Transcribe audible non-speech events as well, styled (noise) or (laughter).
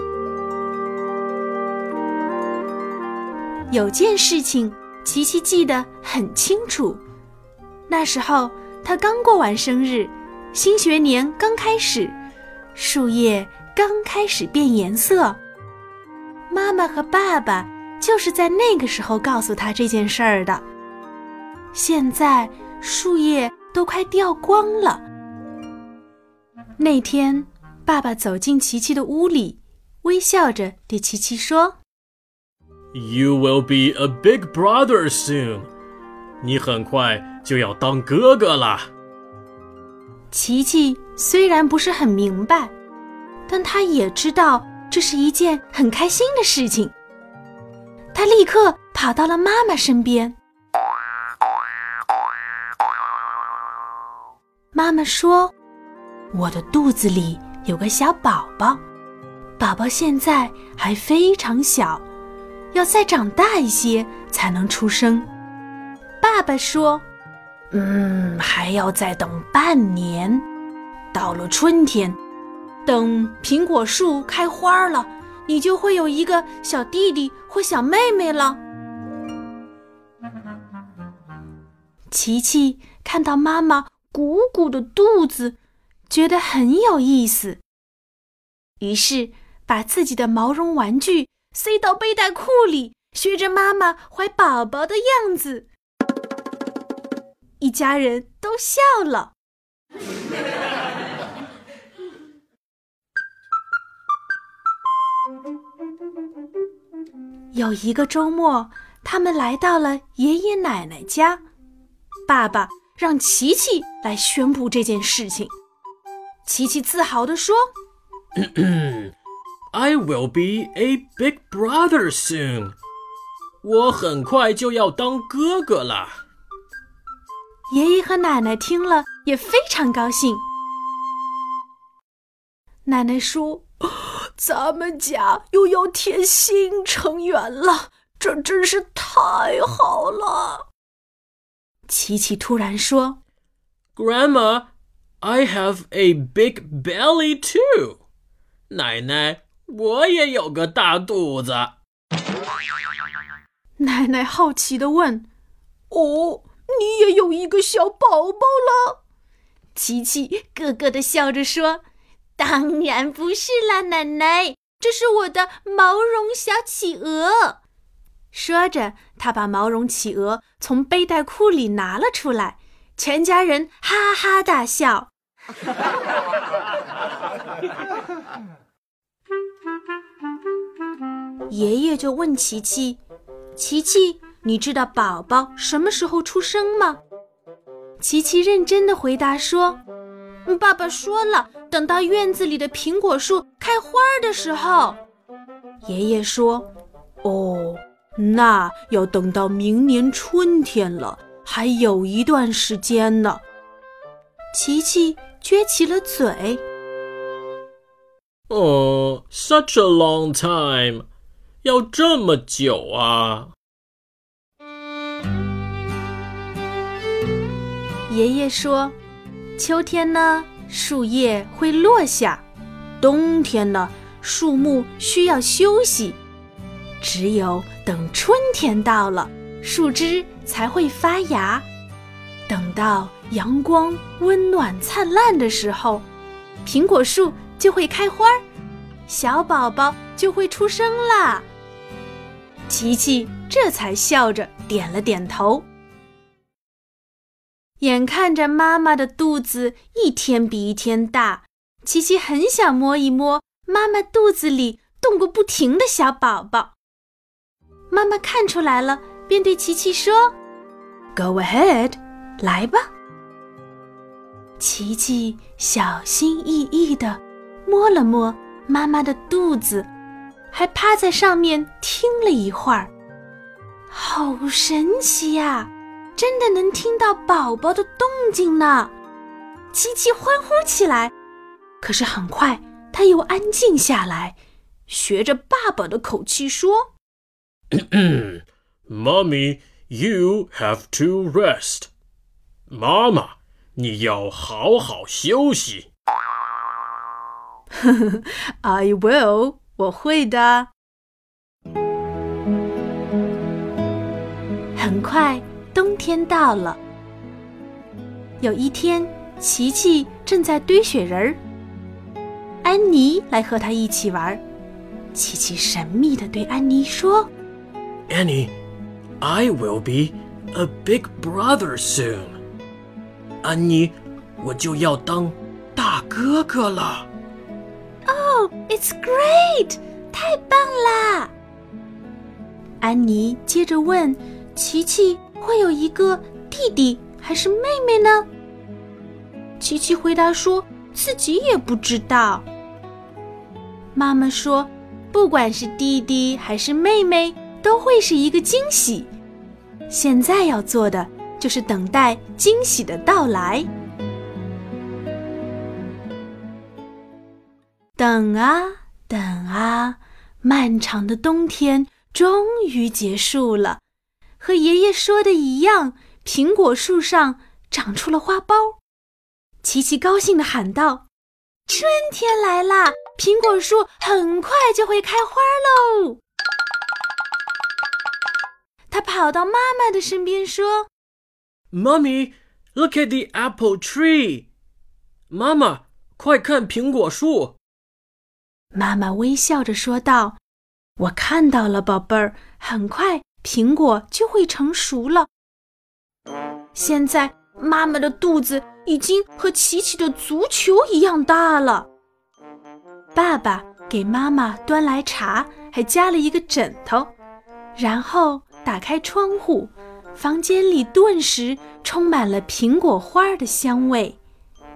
有件事情，琪琪记得很清楚。那时候他刚过完生日，新学年刚开始，树叶刚开始变颜色。妈妈和爸爸就是在那个时候告诉他这件事儿的。现在树叶都快掉光了。那天，爸爸走进琪琪的屋里，微笑着对琪琪说。You will be a big brother soon. 你很快就要当哥哥了。琪琪虽然不是很明白，但他也知道这是一件很开心的事情。他立刻跑到了妈妈身边。妈妈说：“我的肚子里有个小宝宝，宝宝现在还非常小。”要再长大一些才能出生。爸爸说：“嗯，还要再等半年。到了春天，等苹果树开花了，你就会有一个小弟弟或小妹妹了。”琪琪看到妈妈鼓鼓的肚子，觉得很有意思，于是把自己的毛绒玩具。塞到背带裤里，学着妈妈怀宝宝的样子，一家人都笑了。(laughs) 有一个周末，他们来到了爷爷奶奶家，爸爸让琪琪来宣布这件事情。琪琪自豪地说。(clears throat) I will be a big brother soon. 我很快就要当哥哥了。爷爷和奶奶听了也非常高兴。奶奶说：“咱们家又要添新成员了，这真是太好了。”琪琪突然说：“Grandma, I have a big belly too。”奶奶。我也有个大肚子。奶奶好奇的问：“哦，你也有一个小宝宝了？”琪琪咯咯的笑着说：“当然不是啦，奶奶，这是我的毛绒小企鹅。”说着，他把毛绒企鹅从背带裤里拿了出来，全家人哈哈大笑。(laughs) 爷爷就问琪琪：“琪琪，你知道宝宝什么时候出生吗？”琪琪认真的回答说：“爸爸说了，等到院子里的苹果树开花的时候。”爷爷说：“哦，那要等到明年春天了，还有一段时间呢。”琪琪撅起了嘴。哦，such a long time。要这么久啊！爷爷说：“秋天呢，树叶会落下；冬天呢，树木需要休息。只有等春天到了，树枝才会发芽。等到阳光温暖灿烂的时候，苹果树就会开花，小宝宝就会出生啦。”琪琪这才笑着点了点头。眼看着妈妈的肚子一天比一天大，琪琪很想摸一摸妈妈肚子里动个不停的小宝宝。妈妈看出来了，便对琪琪说：“Go ahead，来吧。”琪琪小心翼翼地摸了摸妈妈的肚子。还趴在上面听了一会儿，好神奇呀！真的能听到宝宝的动静呢！琪琪欢呼起来。可是很快他又安静下来，学着爸爸的口气说 (clears throat) “Mommy, you have to rest。”妈妈，你要好好休息。呵 (laughs) 呵 I will，我会的。很快，冬天到了。有一天，琪琪正在堆雪人儿，安妮来和他一起玩。琪琪神秘的对安妮说：“Annie, I will be a big brother soon。”安妮，我就要当大哥哥了。Oh, it's great！太棒啦！安妮接着问：“琪琪会有一个弟弟还是妹妹呢？”琪琪回答说：“自己也不知道。”妈妈说。不管是弟弟还是妹妹，都会是一个惊喜。现在要做的就是等待惊喜的到来。等啊等啊，漫长的冬天终于结束了。和爷爷说的一样，苹果树上长出了花苞。琪琪高兴地喊道：“春天来啦！”苹果树很快就会开花喽。他跑到妈妈的身边说：“Mommy, look at the apple tree。”妈妈，快看苹果树。妈妈微笑着说道：“我看到了，宝贝儿，很快苹果就会成熟了。现在妈妈的肚子已经和琪琪的足球一样大了。”爸爸给妈妈端来茶，还加了一个枕头，然后打开窗户，房间里顿时充满了苹果花的香味。